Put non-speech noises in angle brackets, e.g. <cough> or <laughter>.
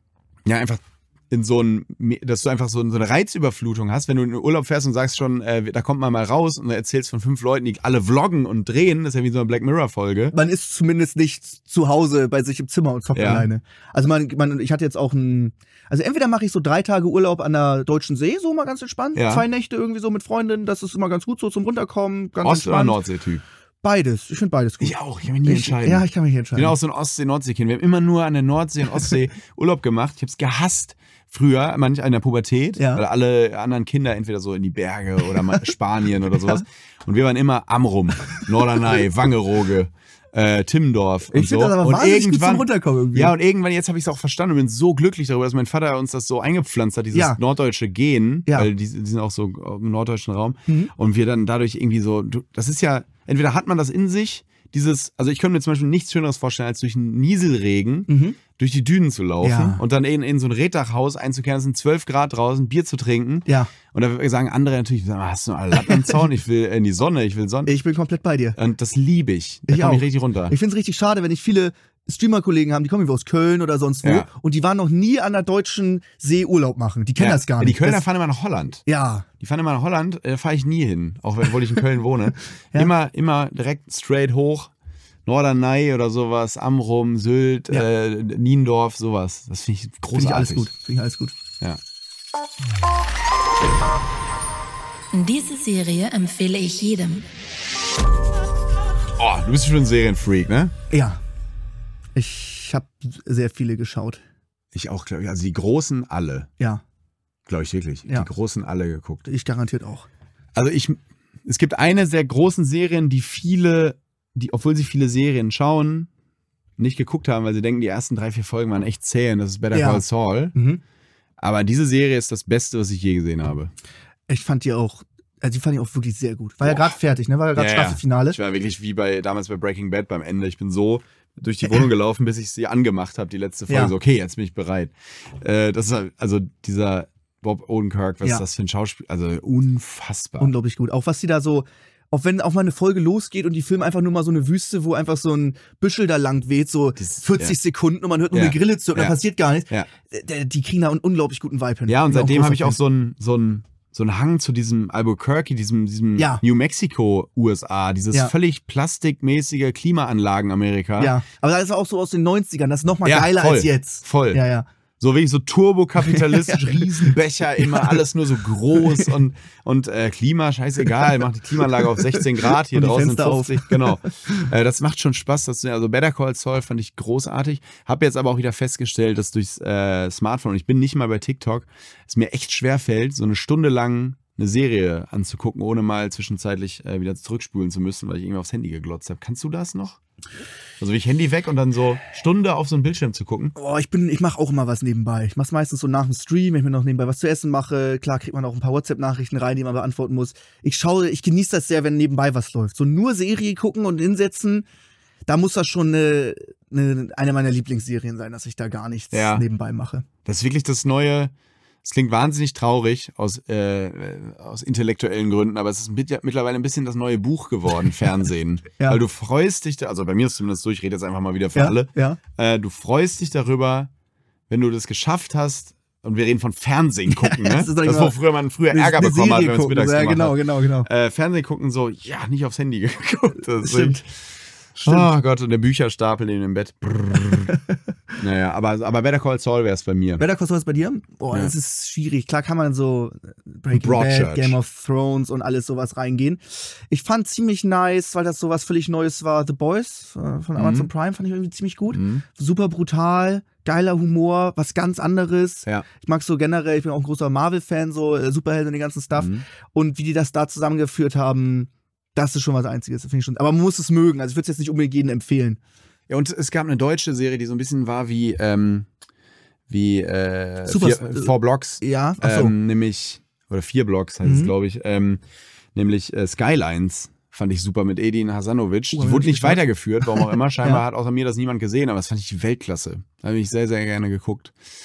ja, einfach in so ein, dass du einfach so, so eine Reizüberflutung hast, wenn du in den Urlaub fährst und sagst schon, äh, da kommt man mal raus und erzählst von fünf Leuten, die alle vloggen und drehen, das ist ja wie so eine Black Mirror-Folge. Man ist zumindest nicht zu Hause bei sich im Zimmer und zockt Ja. alleine. Also man, man, ich hatte jetzt auch ein, also entweder mache ich so drei Tage Urlaub an der deutschen See, so mal ganz entspannt, Ja. zwei Nächte irgendwie so mit Freundinnen, das ist immer ganz gut so zum Runterkommen, ganz Ost- oder entspannt. Nordsee-Typ? Beides, ich finde beides gut. Ich auch, ich kann mich nie entscheiden. Genau. ja, ich kann mich nicht ich entscheiden. bin auch so ein Ostsee-Nordsee-Kind. Wir haben immer nur an der Nordsee und <laughs> Ostsee Urlaub gemacht. Ich habe es gehasst früher, manchmal in der Pubertät, Ja. weil alle anderen Kinder entweder so in die Berge oder <laughs> mal Spanien oder sowas. Und wir waren immer Amrum, Norderney, <laughs> Wangerooge, äh, Timmendorf und Ich so. finde das aber und wahnsinnig gut zum irgendwann, Runterkommen irgendwie. ja, und irgendwann, jetzt habe ich es auch verstanden und bin so glücklich darüber, dass mein Vater uns das so eingepflanzt hat, dieses Ja. norddeutsche Gen, Ja. weil die, die sind auch so im norddeutschen Raum. Mhm. Und wir dann dadurch irgendwie so, du- das ist ja, entweder hat man das in sich, dieses, also ich könnte mir zum Beispiel nichts Schöneres vorstellen, als durch einen Nieselregen Mhm. durch die Dünen zu laufen Ja. und dann in, in so ein Reddachhaus einzukehren, es sind 12 Grad draußen, Bier zu trinken. ja, Und da sagen andere natürlich, sag mal, hast du alle Latten am Zaun? Ich will in die Sonne, ich will Sonne. ich bin komplett bei dir. und das liebe ich. Da Ich komme ich auch. richtig runter. Ich finde es richtig schade, wenn ich viele Streamer-Kollegen haben, die kommen irgendwie aus Köln oder sonst wo Ja. und die waren noch nie an der deutschen See Urlaub machen. Die kennen ja, das gar Die nicht. Kölner das, fahren immer nach Holland. ja, Die fahren immer nach Holland, äh, fahre ich nie hin, auch wenn- obwohl ich in Köln wohne. <laughs> Ja. Immer, immer direkt straight hoch. Norderney oder sowas, Amrum, Sylt, Ja. äh, Niendorf, sowas. Das finde ich großartig. finde ich alles gut. Finde ich alles gut. Ja. Diese Serie empfehle ich jedem. Oh, du bist schon ein Serienfreak, ne? Ja. Ich habe sehr viele geschaut. Ich auch, glaube ich. Also die Großen alle, Ja, glaube ich wirklich. Ja. Die Großen alle geguckt. ich garantiert auch. Also ich, es gibt eine sehr großen Serien, die viele, die, obwohl sie viele Serien schauen, nicht geguckt haben, weil sie denken, die ersten drei, vier Folgen waren echt zäh und das ist Better Ja. Call Saul. Mhm. Aber diese Serie ist das Beste, was ich je gesehen habe. Ich fand die auch, also die fand ich auch wirklich sehr gut. War ja gerade fertig, ne? War ja gerade Ja, ja. Staffelfinale. Ich war wirklich wie bei damals bei Breaking Bad beim Ende. Ich bin so durch die <laughs> Wohnung gelaufen, bis ich sie angemacht habe, die letzte Folge. Ja. So, okay, jetzt bin ich bereit. Äh, das ist halt- also dieser Bob Odenkirk, was Ja. ist das für ein Schauspiel? Also unfassbar. Unglaublich gut. Auch was die da so, auch wenn auch mal eine Folge losgeht und die filmen einfach nur mal so eine Wüste, wo einfach so ein Büschel da lang weht, so Das- 40 ja. Sekunden und man hört nur Ja. eine Grille zu und Ja. da passiert gar nichts. Ja. D- d- Die kriegen da einen unglaublich guten Vibe hin. Ja, und Bin seitdem großer habe ich auch Fan. so einen so einen so einen Hang zu diesem Albuquerque, diesem, diesem Ja. New Mexico USA, dieses Ja. völlig plastikmäßige Klimaanlagen Amerika. Ja, aber das ist auch so aus den 90ern, das ist nochmal Ja, geiler voll, als jetzt. Voll. Ja, ja. So wirklich so <laughs> turbokapitalistisch, Riesenbecher, immer alles nur so groß und, und äh, Klima, scheißegal, macht die Klimaanlage auf 16 Grad, hier Und die draußen sind Fenster auf. 50, genau. Äh, das macht schon Spaß, das, also Better Call Saul fand ich großartig, habe jetzt aber auch wieder festgestellt, dass durchs äh, Smartphone, und ich bin nicht mal bei TikTok, es mir echt schwer fällt, so eine Stunde lang eine Serie anzugucken, ohne mal zwischenzeitlich äh, wieder zurückspulen zu müssen, weil ich irgendwie aufs Handy geglotzt habe. Kannst du das noch? Also wie ich Handy weg und dann so Stunde auf so einen Bildschirm zu gucken. Boah, ich bin, ich mache auch immer was nebenbei. Ich mache meistens so nach dem Stream, wenn ich mir noch nebenbei was zu essen mache. Klar kriegt man auch ein paar WhatsApp-Nachrichten rein, die man beantworten muss. Ich schaue, ich genieße das sehr, wenn nebenbei was läuft. So nur Serie gucken und hinsetzen, da muss das schon eine, eine, eine meiner Lieblingsserien sein, dass ich da gar nichts Ja. nebenbei mache. Das ist wirklich das neue. Es klingt wahnsinnig traurig aus, äh, aus intellektuellen Gründen, aber es ist mit, mittlerweile ein bisschen das neue Buch <laughs> geworden, Fernsehen. Ja. Weil du freust dich, da, also bei mir ist es zumindest so, ich rede jetzt einfach mal wieder für ja, alle. ja. Äh, du freust dich darüber, wenn du das geschafft hast, und wir reden von Fernsehen <laughs> gucken, ne? Das Das, ist doch nicht wo mal- früher man früher Ärger Eine bekommen hat, wenn Serie man es gucken. mittags Ja, gemacht genau, hat. genau, genau. Äh, Fernsehen gucken, so, ja, nicht aufs Handy <laughs> geguckt. Das ist Stimmt. wirklich- Oh Gott, und der Bücherstapel neben dem Bett. <laughs> Brrr. naja, aber, aber Better Call Saul wäre es bei mir. Better Call Saul ist bei dir? Boah, Ja. das ist schwierig. Klar kann man so äh, Breaking Broadchurch. Bad, Game of Thrones und alles sowas reingehen. Ich fand ziemlich nice, weil das sowas völlig Neues war. The Boys äh, von Amazon Prime fand ich irgendwie ziemlich gut. Mhm. Super brutal, geiler Humor, was ganz anderes. Ja. Ich mag so generell, ich bin auch ein großer Marvel-Fan, so äh, Superhelden und den ganzen Stuff. Mhm. Und wie die das da zusammengeführt haben, das ist schon was Einziges. das Finde ich schon. Aber man muss es mögen. Also ich würde es jetzt nicht unbedingt jedem empfehlen. Ja, und es gab eine deutsche Serie, die so ein bisschen war wie, ähm, wie äh, Super- vier, Four Blocks. Ja, achso. Ähm, nämlich, oder vier Blocks heißt es, Mhm. glaube ich. Ähm, nämlich äh, Skylines. Fand ich super mit Edin Hasanovic. Oh, hab die ich wurde nicht nicht geschaut. weitergeführt, warum auch <laughs> immer. Scheinbar Ja. hat außer mir das niemand gesehen, aber das fand ich Weltklasse. Da habe ich sehr, sehr gerne geguckt. Ähm,